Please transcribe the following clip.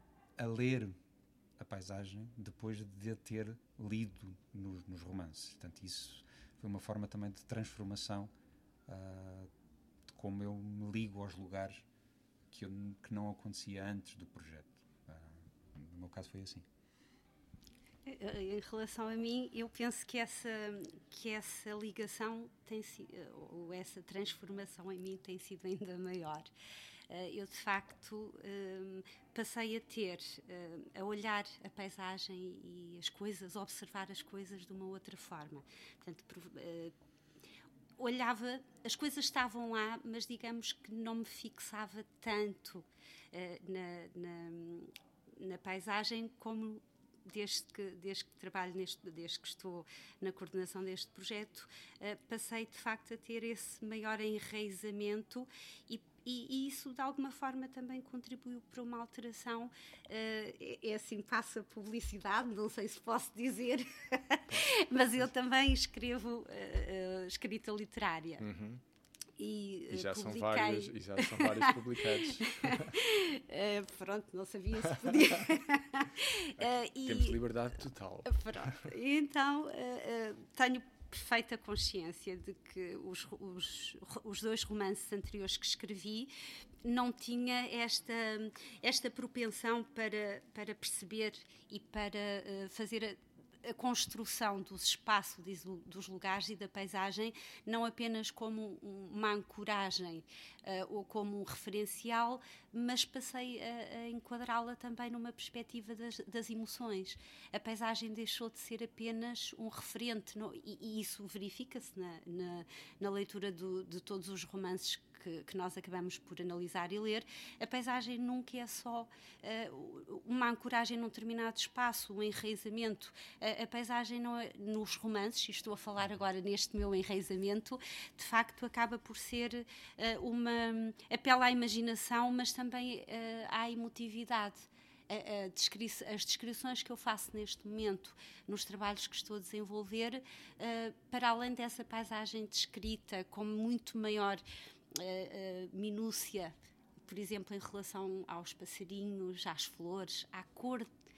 a ler a paisagem depois de a ter lido nos, nos romances. Portanto, isso foi uma forma também de transformação uh, de como eu me ligo aos lugares que, eu, que não acontecia antes do projeto. Uh, no meu caso foi assim. Em relação a mim, eu penso que essa, que essa ligação tem ou essa transformação em mim tem sido ainda maior. Eu, de facto, passei a ter, a olhar a paisagem e as coisas, observar as coisas de uma outra forma. Portanto, olhava, as coisas estavam lá, mas digamos que não me fixava tanto na, na, na paisagem como desde que, desde que trabalho neste, desde que estou na coordenação deste projeto, uh, passei de facto a ter esse maior enraizamento e e, e, isso de alguma forma também contribuiu para uma alteração. Uh, é, é, assim, passa publicidade, não sei se posso dizer, mas eu também escrevo uh, uh, escrita literária. Uhum. E, e, já publiquei... são vários, e já são vários publicados. uh, pronto, não sabia se podia. uh, e, Temos liberdade total. Pronto. Então, uh, tenho perfeita consciência de que os, os, os dois romances anteriores que escrevi não tinha esta, esta propensão para, para perceber e para fazer a construção dos espaços, dos lugares e da paisagem, não apenas como uma ancoragem uh, ou como um referencial, mas passei a, a enquadrá-la também numa perspectiva das, das, emoções. A paisagem deixou de ser apenas um referente, no, e, e, isso verifica-se na, na, na, leitura do, de todos os romances que, que, nós acabamos por analisar e ler, a paisagem nunca é só uh, uma ancoragem num determinado espaço, um enraizamento. Uh, a paisagem não é, nos romances, e estou a falar agora neste meu enraizamento, de facto acaba por ser uh, uma apela à imaginação, mas também à emotividade. as descrições que eu faço neste momento nos trabalhos que estou a desenvolver, para além dessa paisagem descrita como muito maior uh, minúcia, por exemplo, em relação aos passarinhos, às flores, à cor